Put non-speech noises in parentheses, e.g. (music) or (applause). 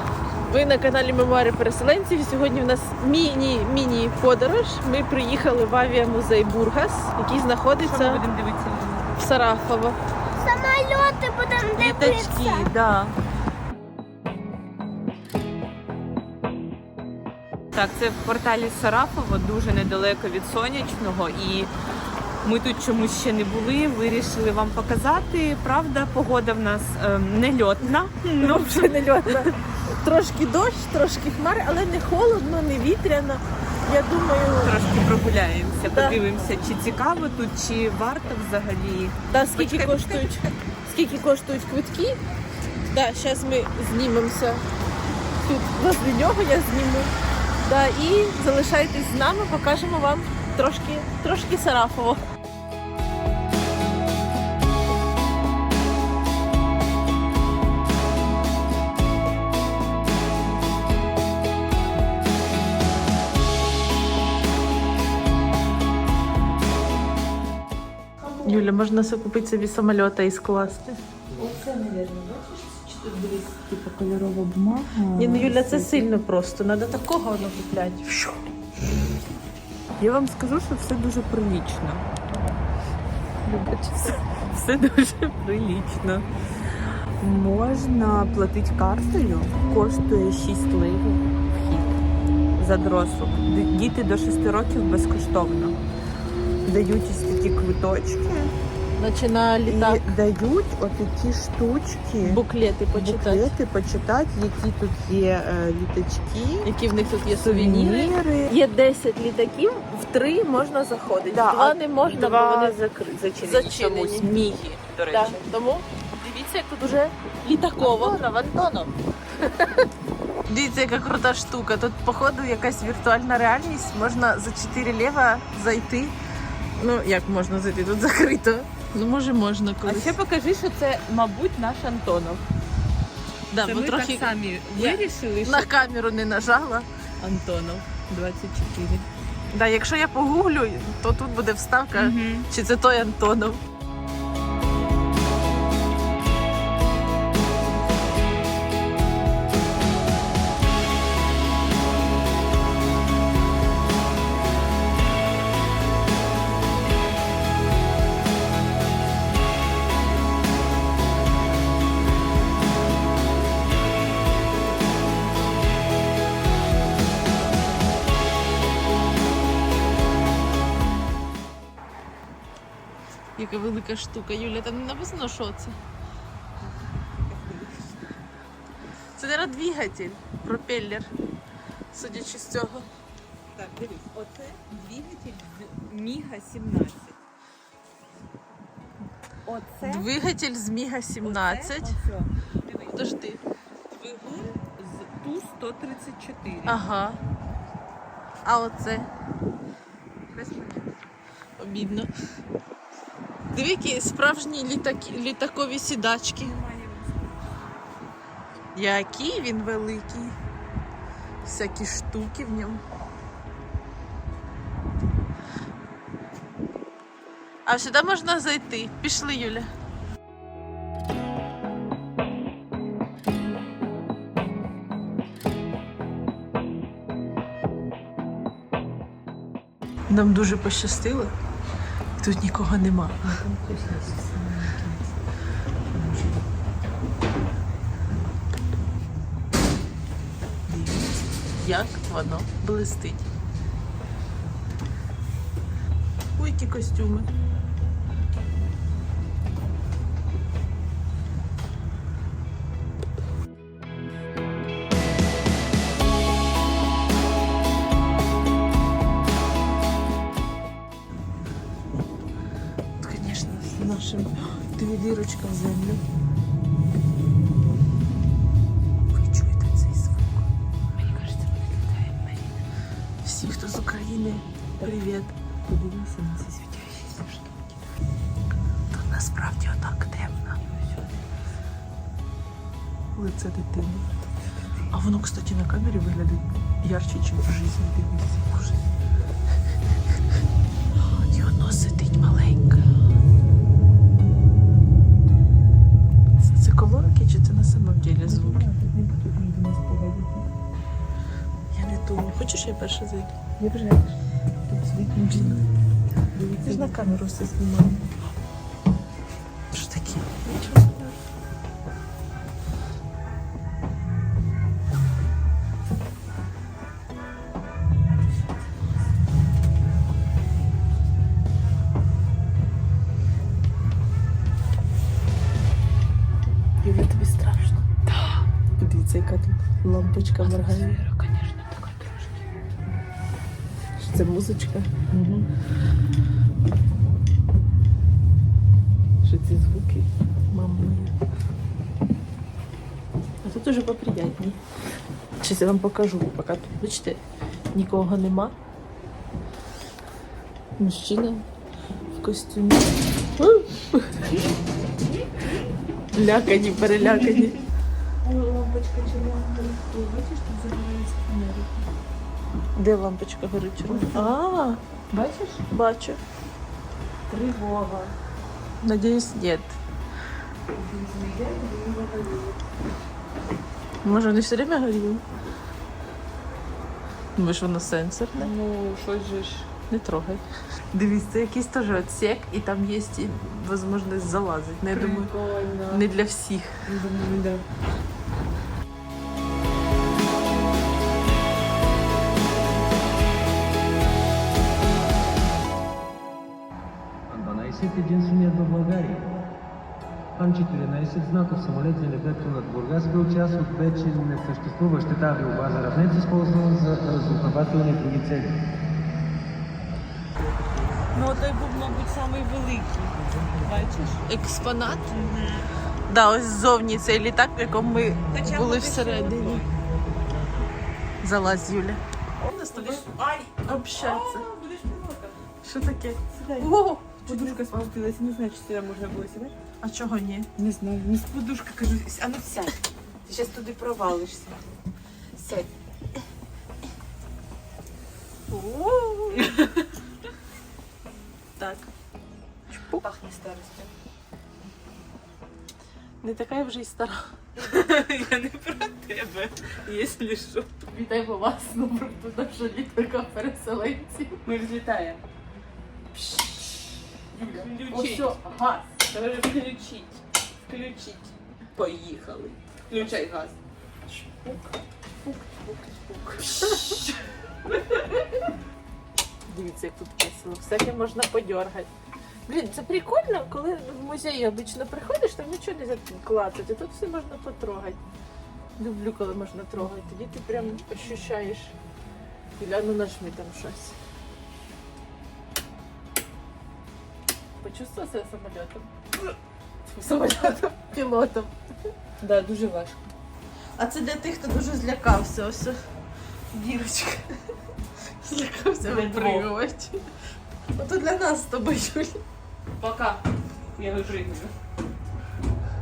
Ви на каналі Мемуари переселенців. Сьогодні в нас міні-міні подорож. Ми приїхали в авіамузей Бургас, який Що ми знаходиться будемо дивитися? в Сарафово. Самоліти будемо Літачки, дивитися. да. Так, це в кварталі Сарафово, дуже недалеко від сонячного, і ми тут чомусь ще не були. Вирішили вам показати. Правда, погода в нас ем, не льотна. Ну, Вже не льотно. Трошки дощ, трошки хмари, але не холодно, не вітряно. Я думаю, трошки прогуляємося, Да. подивимося, чи цікаво тут, чи варто взагалі. да, скільки Почекай, коштують, скільки коштують квитки. Да, зараз ми знімемося тут возле нього, я зніму. Да, і залишайтесь з нами, покажемо вам трошки, трошки Сарафово. Юля, можна купити собі самоліта і скласти. Оце, мабуть, бачиш, чи тут дивись, типу кольорова бумага. Ні, ну Юля, це сильно просто. Треба такого воно купляти. Я вам скажу, що все дуже прилічно. Все, все дуже прилічно. Можна платити картою, коштує 6 леїв вхід за дорослу. Діти до 6 років безкоштовно. Дають такі квиточки Наче на літак і дають отакі штучки, буклети почитати. буклети, почитати, які тут є е, літачки, Які в них тут є сувеніри. сувеніри. Є 10 літаків, в три можна заходити. Да, в два не можна, Два бо вони закри... зачинені. зачинені. Чомусь. Мігі, до речі. Да. Тому дивіться, як тут уже літаково. Антонов, Антонов. (laughs) Дивіться, яка крута штука. Тут, походу, якась віртуальна реальність. Можна за 4 лева зайти. Ну, як можна зайти? Тут закрито. Ну, може, можна колись. А ще покажи, що це, мабуть, наш Антонов. да, це бо ми трохи так самі Я вирішили, що на камеру не нажала. Антонов 24. Да, якщо я погуглю, то тут буде вставка, Мгм. чи це той Антонов. Велика штука, Юля, там не написано, що це. Це, мабуть, двигатель, пропеллер, судячи з цього. Так, дивись, оце двигатель з Міга 17. Оце Двигатель з Міга 17. Оце, оце. Дивись, Подожди. двигун з Ту-134. Ага. А оце Без обідно. Диви, які справжні літаки, літакові сідачки. Який він великий. Всякі штуки в ньому. А сюди можна зайти. Пішли, Юля. Нам дуже пощастило. Тут нікого нема. Як воно блистить. Ой, які костюми. Дірочка в землю. Ви чуєте цей звук? Мені кажеться, вона літає Маріна. Всі, хто з України, привіт. Подивися на ці світящіся штуки. Тут насправді отак темно. Лице дитини. А воно, кстати, на камері виглядає ярче, ніж в житті. Дивись. Камеру знімаю. Що таке? Юля, тобі страшно? Так. Подивіться, яка тут лампочка моргає. звісно, така трошки. Це музичка. Угу. Ці звуки? Мама моя. А тут уже поприятней. Зараз я вам покажу, поки тут, бачите, нікого нема. Мужчина в костюмі. Лякані, перелякані. Лампочка червона. Бачиш, тут загорається фонарик. Де лампочка горить? А, Бачиш? бачу. Тривога. Надіюсь, нет. Може, вони все время горіли? Думаєш, воно сенсорне? Ну, щось же ж. Не трогай. Дивись, це якийсь теж отсек, і там є і можливість залазити. Ну, я думаю, Прикольно. не для всіх. Думаю, да. А-12 единственият в България. Ан-14 знаков самолет за небето над Бургас бил част от вече несъществуващата авиобаза Равнец, използвана за разузнавателни и други цели. Ну, той був, мабуть, самий великий. Бачиш? Експонат? Да, ось ззовні цей літак, в якому ми Хоча були б всередині. Залазь, Юля. З тобою Ай! общатися. А, Будеш пілотом. Що таке? Сідай. О, Подушка спустилась, не знаю, чи сюди можна було сідати. А чого ні? Не знаю, не подушка, кажу, а ну сядь. Ти зараз туди провалишся. Сядь. Так. Пахне старостю. Не така я вже й стара. Я не про тебе, якщо що. Вітаємо вас на борту нашого літака переселенців. Ми взлітаємо. Ось, газ. Треба включить. Включить. Поїхали. Включай газ. Дивіться, як тут весело. Всяке можна подергати. Блін, це прикольно, коли в музеї обично приходиш, там нічого не клацати, а тут все можна потрогати. Люблю, коли можна трогати. Тоді ти прям ощущаєш. Іля, ну нажми там щось. Почувствував себе самольотом. (laughs) Самольотом, пілотом. Да, дуже важко. А це для тих, хто дуже злякався. Ось дірочка. Злякався Для випригувати. Ото для нас з тобою, Юлі. Пока. Я випригую.